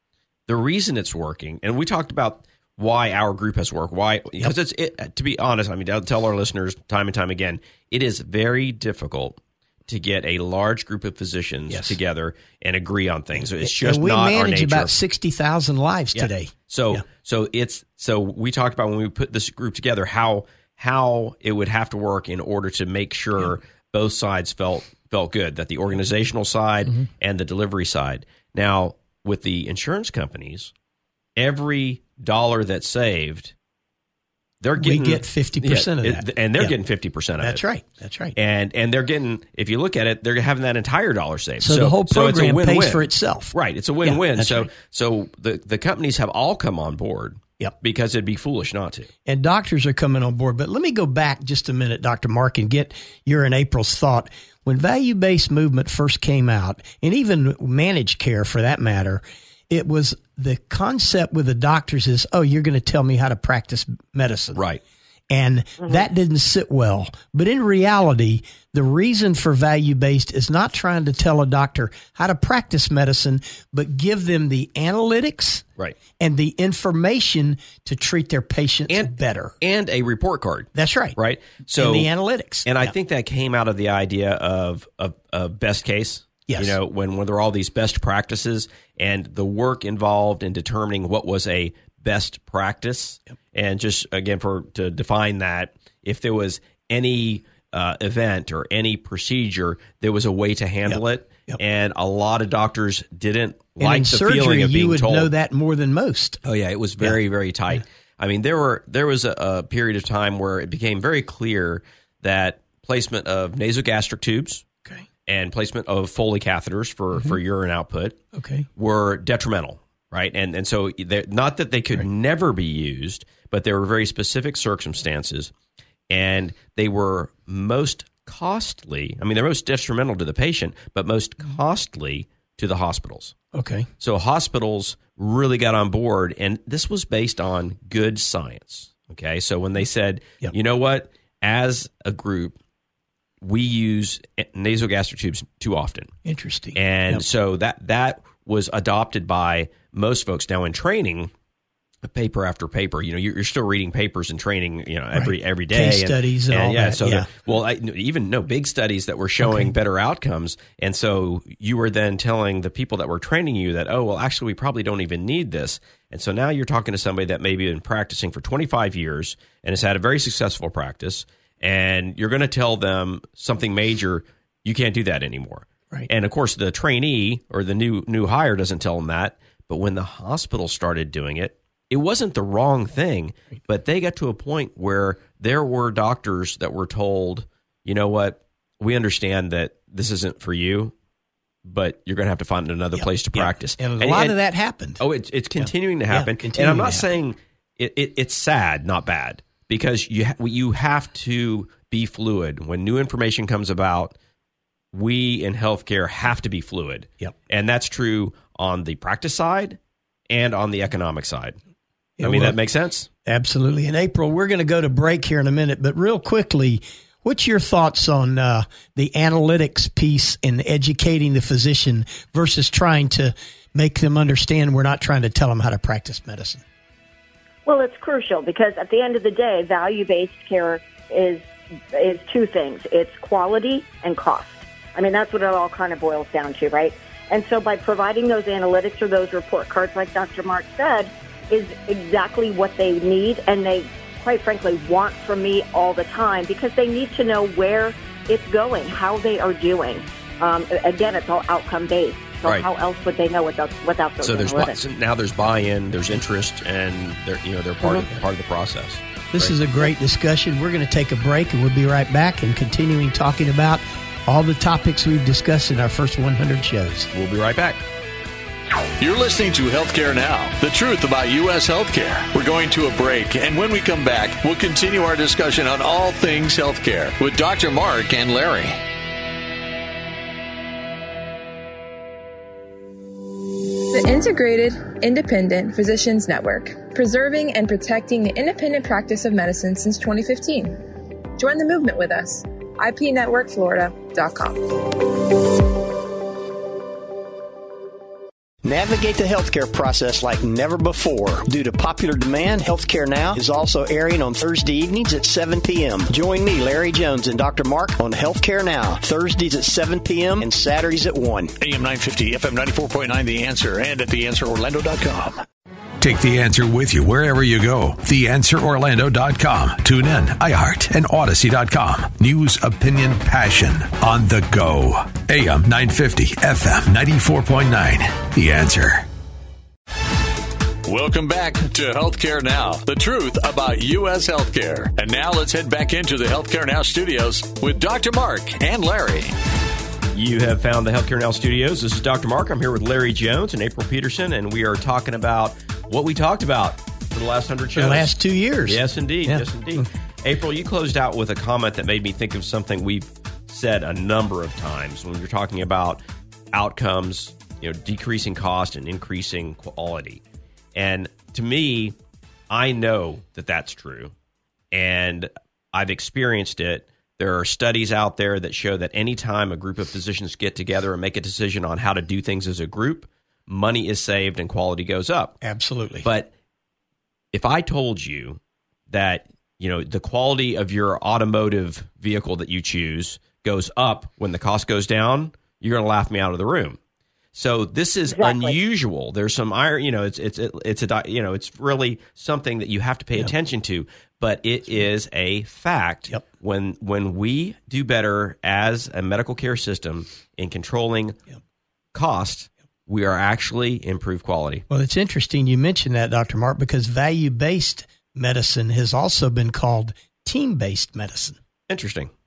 the reason it's working, and we talked about why our group has worked, why because it's it, to be honest, I mean, I'll tell our listeners time and time again, it is very difficult to get a large group of physicians Yes. together and agree on things. It's just and we not our manage nature. about 60,000 lives Yeah. today. So Yeah. so it's so we talked about when we put this group together how how it would have to work in order to make sure both sides felt felt good that the organizational side Mm-hmm. and the delivery side. Now with the insurance companies, every dollar that's saved, they're We getting get 50% of it- that. and they're Yeah. getting fifty percent of That's it. right. That's right. And and they're getting if you look at it, they're having that entire dollar saved. so, the whole so it's a program pays win-win. for itself. Right. It's a win-win. that's so right. so the the companies have all come on board Yep. Because it'd be foolish not to. and doctors are coming on board. But let me go back just a minute, Dr. Mark, and get your and April's thought. When value based movement first came out, and even managed care for that matter, it was the concept with the doctors is, oh, you're going to tell me how to practice medicine. Right. And that didn't sit well. But in reality, the reason for value based is not trying to tell a doctor how to practice medicine, but give them the analytics Right. and the information to treat their patients And- better. And a report card. That's right. Right. So and the analytics. And I Yeah. think that came out of the idea of of, of best case. Yes. You know, when, when there are all these best practices and the work involved in determining what was a best practice, and just again for to define that, if there was any uh, event or any procedure, there was a way to handle it, Yep. and a lot of doctors didn't And like in the surgery, feeling of you being would told know that more than most. Oh yeah, it was very very tight. I mean, there were there was a, a period of time where it became very clear that placement of nasogastric tubes Okay. and placement of Foley catheters for for urine output Okay. were detrimental, right? And and so they're- not that they could never be used, but there were very specific circumstances, and they were most costly. I mean, they're most detrimental to the patient, but most costly to the hospitals. Okay. So hospitals really got on board, and this was based on good science. Okay, so when they said, Yep. you know what, as a group, we use nasogastric tubes too often, Interesting. and Yep. so that that was adopted by most folks. Now in training, paper after paper, you know, you're, you're still reading papers and training, you know, every every day, Case studies and all yeah, that, So yeah. the- well, I, even no big studies that were showing better outcomes, and so you were then telling the people that were training you that, oh, well, actually, we probably don't even need this, and so now you're talking to somebody that maybe been practicing for 25 years and has had a very successful practice, and you're going to tell them something major, you can't do that anymore, Right. And of course, the trainee or the new new hire doesn't tell them that, but when the hospital started doing it. It wasn't the wrong thing, but they got to a point where there were doctors that were told, you know what, we understand that this isn't for you, but you're going to have to find another place to Yeah. practice. And a lot of that happened. Oh, it's it's continuing to Yeah, happen. and continuing I'm not to happen. saying it, it, it's sad, not bad, because you ha- you have to be fluid when new information comes about. We in healthcare have to be fluid. Yep. and that's true on the practice side and on the economic side. Yeah, I mean, well- that makes sense. Absolutely. In April, we're going to go to break here in a minute, but real quickly, what's your thoughts on uh, the analytics piece in educating the physician versus trying to make them understand we're not trying to tell them how to practice medicine? Well, it's crucial because at the end of the day, value-based care is is two things. It's quality and cost. I mean, that's what it all kind of boils down to, right? And so by providing those analytics or those report cards like Dr. Mark said is exactly what they need and they quite frankly want from me all the time because they need to know where it's going, how they are doing. Um, again, it's all outcome based. So Right. how else would they know without without those So there's analytics? bu- so now there's buy-in, there's interest, and they're you know they're part of part of the process. This is a great discussion. We're going to take a break and we'll be right back and continuing talking about all the topics we've discussed in our first 100 shows. We'll be right back. You're listening to Healthcare Now, the truth about U.S. healthcare. We're going to a break, and when we come back, we'll continue our discussion on all things healthcare with Dr. Mark and Larry. The Integrated Independent Physicians Network, preserving and protecting the independent practice of medicine since 2015. Join the movement with us. IPNetworkFlorida.com. Navigate the healthcare process like never before. Due to popular demand, Healthcare Now is also airing on Thursday evenings at 7 p.m. Join me, Larry Jones, and Dr. Mark on Healthcare Now, Thursdays at 7 p.m. and Saturdays at 1. AM 950, FM 94.9, The Answer, and at TheAnswerOrlando.com. Take the answer with you wherever you go. TheAnswerOrlando.com. Tune in, iHeart, and Odyssey.com. News, opinion, passion on the go. AM 950, FM 94.9. The answer. Welcome back to Healthcare Now, the truth about U.S. healthcare. And now let's head back into the Healthcare Now studios with Dr. Mark and Larry. You have found the Healthcare Now studios. This is Dr. Mark. I'm here with Larry Jones and April Peterson, and we are talking about what we talked about for the last hundred for shows. the last two years. Yes, indeed. Yeah. Yes, indeed. April, you closed out with a comment that made me think of something we've said a number of times when you're talking about outcomes, you know, decreasing cost and increasing quality. And to me, I know that that's true. And I've experienced it. There are studies out there that show that anytime a group of physicians get together and make a decision on how to do things as a group, money is saved and quality goes up. Absolutely. But if I told you that, you know, the quality of your automotive vehicle that you choose goes up when the cost goes down, you're going to laugh me out of the room. So this is unusual. There's some iron, you know, it's it's it, it's a di- you know, it's really something that you have to pay attention to, but it is a fact Yep. when when we do better as a medical care system in controlling cost, we are actually improve quality. Well, it's interesting you mentioned that, Dr. Mark, because value based medicine has also been called team based medicine. Interesting.